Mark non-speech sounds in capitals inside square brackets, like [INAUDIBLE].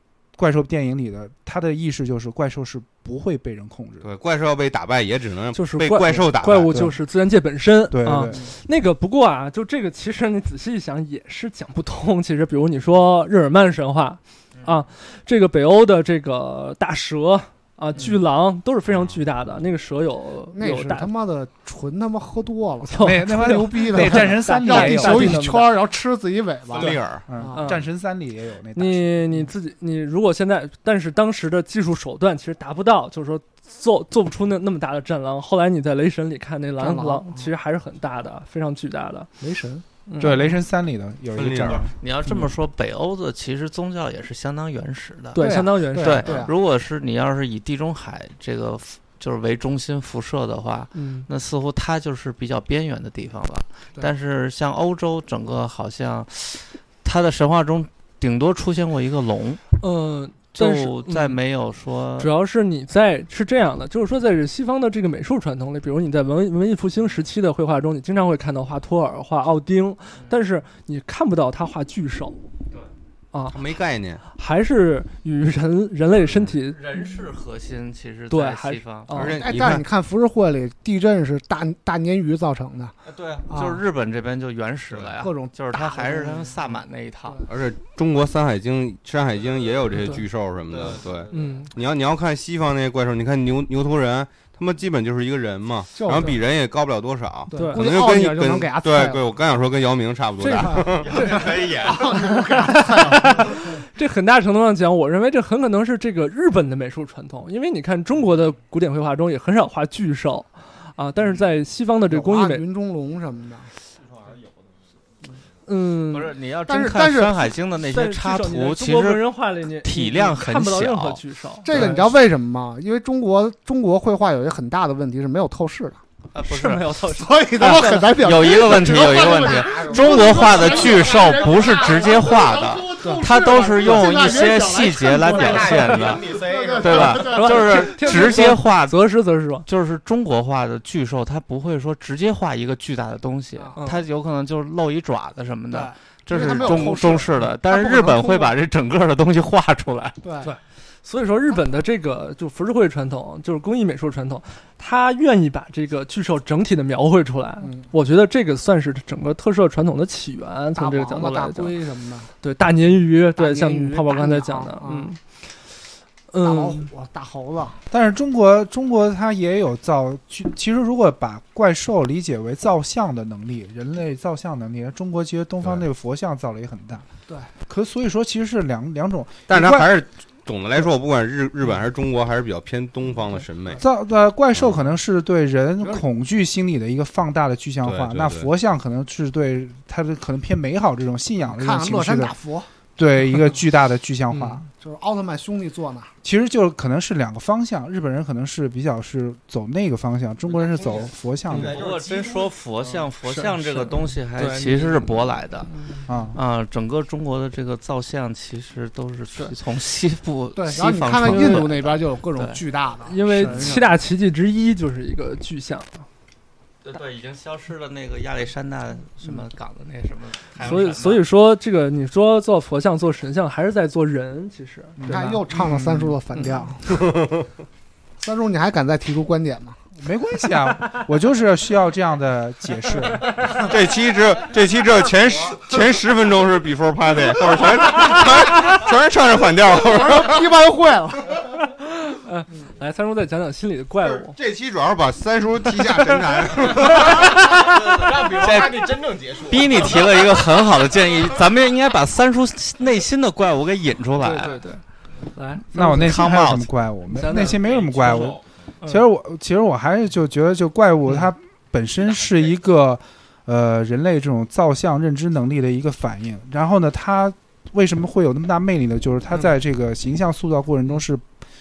怪兽电影里的，他的意识就是怪兽是不会被人控制的。对，怪兽要被打败，也只能就是被怪怪兽打败。怪物就是自然界本身。对啊嗯对，对，那个不过啊，就这个其实你仔细一想也是讲不通。 [LAUGHS] 其实比如你说日耳曼神话啊，这个北欧的这个大蛇啊、巨狼都是非常巨大的，那个蛇有那有是大 [LAUGHS] 他。妈的纯他妈喝多了，操那那吹帮 [LAUGHS] 牛逼的，那战神三里也绕嗯地有，球一圈儿，然后吃自己尾巴。啊利尔，嗯，嗯战神三里也有那大蛇。你你自己，你如果现在，但是当时的技术手段其实达不到，就是说做做不出那那么大的战狼。后来你在雷神里看那狼战狼狼，其实还是很大的，非常巨大的。雷神，嗯对，雷神三里的有一分个裂战狼，你要这么说，北欧的其实宗教也是相当原始的。对，对啊相当原始。对啊对如果是你要是以地中海这个就是为中心辐射的话，嗯，那似乎它就是比较边缘的地方吧。对但是像欧洲整个好像它的神话中顶多出现过一个龙，呃，但是就再嗯没有说主要是你在是这样的，就是说在这西方的这个美术传统里，比如你在文文艺复兴时期的绘画中，你经常会看到画托尔、画奥丁，但是你看不到他画巨手，他没概念，还是与人人类身体人是核心，其实对在还西方，啊而且哎，你但是看你看浮世绘里，地震是大大鲶鱼造成的，对啊啊就是日本这边就原始了呀，各种就是大它的还是东他们西萨满那一套。而且中国《山海经》《山海经》也有这些巨兽什么的。对对，嗯你要你要看西方那些怪兽，你看牛牛头人，他们基本就是一个人嘛，就是然后比人也高不了多少，对可估计能就奥跟尼尔就能跟给他对菜对，我刚想说跟姚明差 [LAUGHS] 不多这大， [LAUGHS] 块可以演。这很大程度上讲，我认为这很可能是这个日本的美术传统，因为你看中国的古典绘画中也很少画巨兽，啊，但是在西方的这个工艺有啊美，云中龙什么的，嗯，不是，你要但真是看但《是山海经》的那在些巨插兽你在中图，其国文实人画里你体量很看不到任何小巨兽，这个你知道为什么吗？因为中国中国绘画有一个很大的问题是没有透视 [LAUGHS] 的，呃不是没有透视。所以他们很难表现。有一个问题，有一个问题，中国画的巨兽不是直接画的，它都是用一些细节来表现的，对吧？就是直接画，择时择时说，就是中国画的巨兽，它不会说直接画一个巨大的东西嗯，它有可能就是露一爪子什么的，这因为是它没有中透视中式的。但是它不可日能本会通过把这整个的东西画出来，对对所以说日本的这个就浮世绘传统，就是工艺美术传统，他愿意把这个巨兽整体的描绘出来。嗯我觉得这个算是整个特摄传统的起源，大从这个角王度八、大来讲，龟什么的，对大鲶鱼，大鲶对鱼像泡泡刚才讲大的，鸟嗯，大老嗯，虎、大猴子，但是中国中国它也有造，其其实如果把怪兽理解为造像的能力，人类造像能力，中国其实东方那个佛像造了也很大。对，可所以说其实是两两种但是你它怪还是总的来说，我不管日日本还是中国，还是比较偏东方的审美。造呃怪兽可能是对人嗯恐惧心理的一个放大的具象对化，对那对佛像可能是对它的可能偏美好这种信嗯仰的这种看看情乐绪山的大佛，对一个巨大的具象化。就是奥特曼兄弟坐那儿，其实就可能是两个方向，日本人可能是比较是走那个方向，中国人是走佛像的不过真说佛像，佛是像这个是东西还对其实是舶来的啊。啊、整个中国的这个造像其实都是是 [LAUGHS] 从西部对，西然后你方看看传印过度来那边就有各种对巨大的，因为神七大奇迹之一就是一个巨像，对对，已经消失了那个亚历山大什嗯么港的那什么太啊阳神嘛，所以所以说这个你说做佛像做神像还是在做人，其实你啊对吧看又唱了三叔的反调。嗯 [LAUGHS] 三叔，你还敢再提出观点吗？没关系啊， [LAUGHS] 我就是需要这样的解释。这期只有这期只有前十前十分钟是 before party，后边全全全是唱着反调，踢完会了，哎，来，三叔再讲讲心里的怪物。这期主要是把三叔踢下神坛，让比如这他给真正结束。逼你提了一个很好的建议，咱们应该把三叔内心的怪物给引出来。对对对，来，那我内心 Come 还有什 out 么怪物？没想想内心没有什么怪物。嗯其实我其实我还是就觉得，就怪物它本身是一个呃人类这种造像认知能力的一个反应。然后呢，它为什么会有那么大魅力呢？就是它在这个形象塑造过程中是